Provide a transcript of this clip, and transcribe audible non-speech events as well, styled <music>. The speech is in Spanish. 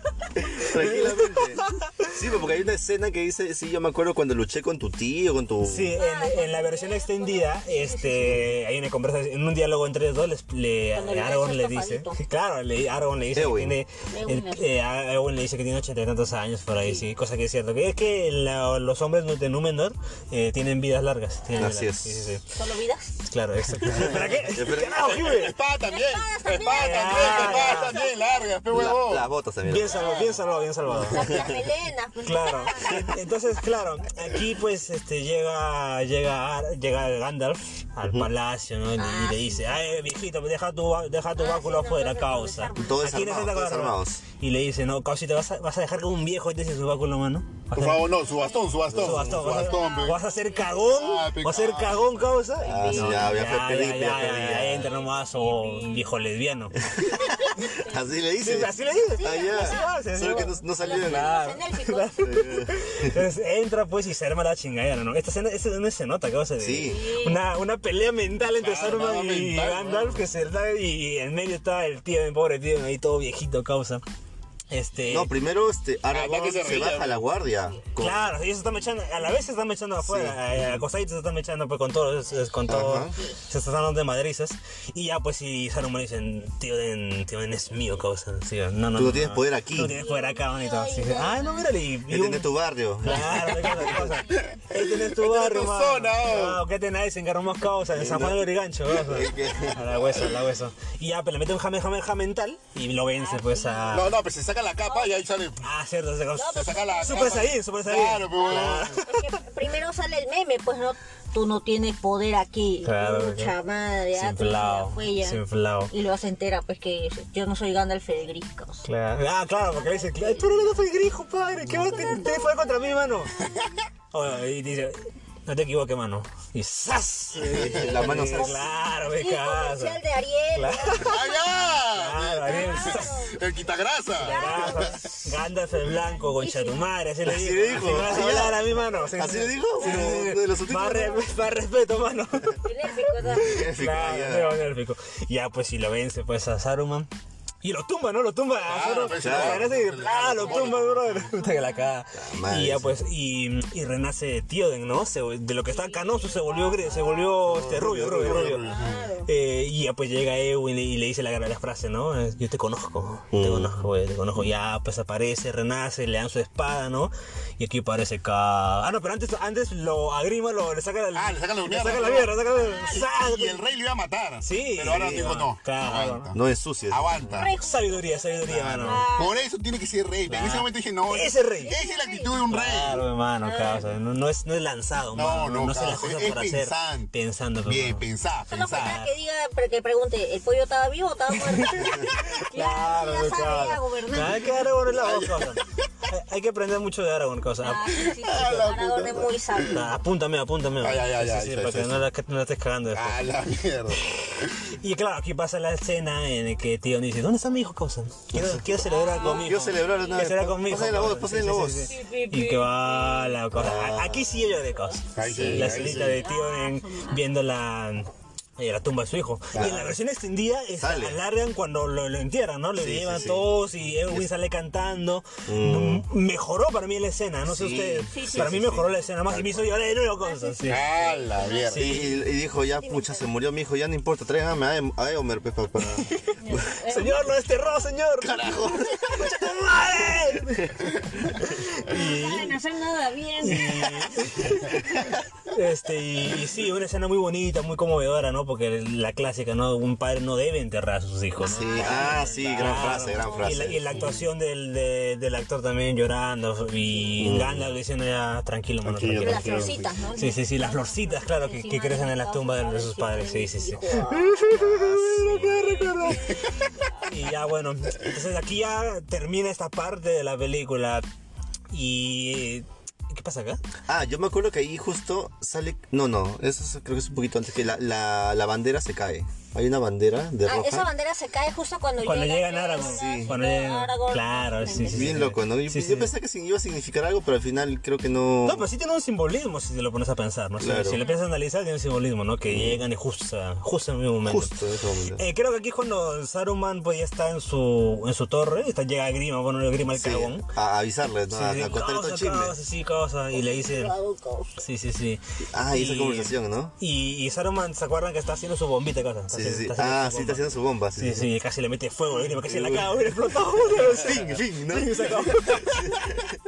tranquilamente. Sí, porque hay una escena que dice, sí, yo me acuerdo cuando luché con tu tío, con tu. Sí, en, en la versión extendida, este, hay una conversación, en un diálogo entre los dos, les- le, Cuando le Aragorn hace le dice, <laughs> estofadito. claro, le, Aragorn le dice Eowyn. que tiene, Eowyn, el- eh, a- Eowyn le dice que tiene ochenta y tantos años por ahí, sí. cosa que es cierto, que es que la- los hombres de Númenor eh, tienen vidas largas. tienen Así vidas- es. Sí, sí, sí. ¿Solo vidas? Claro, <laughs> exacto. ¿Para qué? Espera. <laughs> <laughs> Carajo, Jiménez. Espada también. Espadas Espada también. también. Ah, Espada ya. también. Largas, pe La- huevón. las botas también. Bien salvado, bien salvado, bien salvado. La melena. pues. Claro. Entonces, claro, aquí pues este llega llega Ar- llega Gandalf al palacio, ¿no? Y, le dice, "Ay, viejito, pues, deja tu ba- deja tu Ah, báculo sí, no afuera, puedes causa." desarmar. Todos ¿A quién desarmados, estás todos agarrando? desarmados. Y le dice, "No, causa, te vas a, vas a dejar con un viejo y te dice su báculo, mano." Vas Por a- favor, no, su bastón, su bastón. su bastón, Su vas a- bastón, pe. vas a ser cagón, Ah, pe- vas a ser cagón, causa. Ah, Y sí, no, ya, ya fue peli, ya, ya ya, fue peli, ya, ya. <laughs> entra nomás, oh, viejo lesbiano. Así le dice. Así le dice. Ah, Así lo ya. hace, así Solo lo que no, hace. no salió de nada. Los enérgicos. Entonces entra pues y se arma la chingadera, ¿no? Esta escena, esta escena se nota que va a ser de- Sí. una, una pelea mental entre Claro, Saruman nada y mental, Gandalf que se da y en medio está el tío, el pobre tío, ahí todo viejito causa. Este No, primero este, Aragorn que se se, ríe, baja ¿no? la guardia. con- Claro, ellos se están echando, a la vez se están echando afuera, eh, a- a costaditos se están echando pues con todo, es- es- con todo, Ajá. se están dando de madrizas y ya pues si Saruman dicen, tío Den, tío Den es mío causa, sí, no, no, Tú no tienes poder aquí. Tú no tienes poder acá, manito. Así, ah, no, mírale, y, y Él tiene tu barrio. Claro, qué <laughs> cosa, qué cosa. Ahí tenés tu barrio, mano. zona, oh. Claro, ¿Qué tenés en Carmos Causa? En San Juan de Origancho. A la hueso, a la hueso. Y ya, pero le mete un jame, jame, jame mental y lo vence, pues, a... No, no, pues se saca la capa y ahí sale. Ah, cierto, se, Se saca la Super capa. Saiyan, Super Saiyan. Claro, pues, bueno. Ah. Porque primero sale el meme, pues no, tú no tienes poder aquí. Claro, Mucha claro. madre, ya, tú Simplao, ya fue ya. simplao. Y lo hace entera, pues que yo no soy Gandalf el gris. causa. Claro. Ah, claro, porque le dice, claro, tú no fue grijo, padre. ¿Qué vas a tener fue contra mí, <laughs> mano? Oh, y dice, no te equivoques, mano. Y ¡zas! <laughs> <laughs> La mano Eh, zas. Claro, me Sí, comercial casa. de Ariel. Claro, ¡Ah, claro, bien, zas. ya! El quitagrasa. Carajo, Gandalf el blanco, concha tu madre, así le Así dijo. le dijo, Así me vas a así hablar ya. a mi mano. Sí, ¿Así sí, le dijo? sí, sí, sí. Uno de los últimos. Más, re- más respeto, mano. Benéfico, ¿verdad? Claro, Claro, sí, benéfico. Ya, pues, si lo vence, pues, a Saruman. Y lo tumba, ¿no? Lo tumba a Claro, Saruman. pues, Ah, claro. sí, ah, lo tumba, brother. <laughs> Puta que la caga. madre, Y ya, sí. pues, y, y renace Tioden, ¿no? Se- de lo que está canoso se volvió, gris- se volvió este, rubio, rubio, rubio. Eh, y ya pues llega Eowyn y le- y le dice la, la frase, ¿no? Eh, Yo te conozco, te conozco, güey, te conozco. Ya pues aparece, renace, le dan su espada, ¿no? Y aquí aparece Ka... Ah, no, pero antes, antes lo agrima, lo, le saca la... Ah, le saca la mierda. saca la mierda, saca la- ¡Sa- Y el rey lo iba a matar. Sí. Pero ahora Sí, dijo no. claro. Aguanta. No ensucies. Aguanta. Sabiduría, sabiduría, mano. Por eso tiene que ser rey. En ese momento dije, no. Ese rey. Esa es la actitud de un rey. Claro, hermano, causa. No, no es, no es lanzado, No, mano. no, se las causa, cosas es por hacer. pensante. Pensando, pero, Bien, mano. pensá, Solo pensá. falta que diga, pre- que pregunte, ¿el pollo estaba vivo o <laughs> estaba muerto? <laughs> Claro, ya sabe, claro. <laughs> ya, gobernante. Hay que Aragorn es la voz, causa. Hay- Hay que aprender mucho de Aragorn, cosa. Ah, sí, sí, Aragorn es muy sabio. Ah, Apúntame, apúntame. Ay, ay, Sí, ay, sí, ay, sí, sí, para sí, que sí. Ah, no la, que no la estés cagando después. A la mierda. Y claro, aquí pasa la escena en que Tío dice, ¿dónde está mi hijo, Causa? Quiero, quiero celebrar conmigo. Quiero celebrar una Quiero celebrar vez. conmigo. Pásale la voz, causa. pásale Sí, la sí, voz. sí, sí. Y que va la cosa. A- Aquí sí yo de cosas. Ahí sí, la ahí escenita sí. de Tío viendo la... eh, la tumba de su hijo. Y en la versión extendida es, Sale. alargan cuando lo, lo entierran, ¿no? Le Sí, sí, llevan sí. Mm. todos y Edwin sale cantando. M- Mejoró para mí la escena, no sé Sí. ustedes. Sí, sí, para sí, mí sí. Ah, mejoró la escena más y me hizo llorar de nuevo cosas. sí. A la mierda. Y, y dijo, ya, pucha, se murió mi hijo, ya no importa, tráigame a, Em- a Eomer, pe, pa- para... Eh, Señor, lo desterró, señor. Carajo. madre! No saben hacer nada bien. Este, y, y sí, una escena muy bonita, muy conmovedora, ¿no? Porque la clásica, ¿no? Un padre no debe enterrar a sus hijos. ¿no? Sí, ah, sí, gran frase, gran Y la, y frase. la actuación del, de- del actor también llorando y Gandalf diciendo ya tranquilo, mano, Mm. Tranquilo, tranquilo. Las florcitas, ¿no? Sí, sí, sí, las florcitas, claro, que, que crecen en la tumba de, de sus padres, sí, sí, sí. Ah, Y ya bueno, entonces aquí ya termina esta parte de la película y... ¿Qué pasa acá? Ah, yo me acuerdo que ahí justo sale... No, no, eso es- creo que es un poquito antes, que la, la, la bandera se cae. Hay una bandera de Ah, esa roja. bandera se cae justo cuando, Cuando llega llegan Aragorn. Sí. Cuando llegan... Aragorn. Claro, sí, sí. sí, Bien sí. loco, ¿no? Yo, Sí, yo sí. pensé que sí iba a significar algo, pero al final creo que no... No, pues, pero sí tiene un simbolismo si te lo pones a pensar, ¿no? Si- Claro. Si, lo piensas a analizar, tiene un simbolismo, ¿no? Que llegan y justo, justo en el mismo momento. Justo en ese momento. Eh, creo que aquí es cuando Saruman pues, ya está en su, en su torre, está, llega Grima, bueno, Grima el Sí, Ah, cagón. a avisarle, ¿no? a, Sí, a sí, contar estos causa, chismes. causa, sí, causa, y le dice... Sí, sí, sí. Ah, y esa Y- conversación, ¿no? Y, y Saruman, ¿se acuerdan que está haciendo su bombita, cosa? Está Sí, sí, haciendo- sí. está haciendo Ah, sí, su está bomba. haciendo su bomba. Sí, Sí, sí. sí, y casi le mete fuego, Grima, casi la acaba, hubiera explotado. hubiera- Fin, fin, ¿no? Sí, se <laughs> acabó.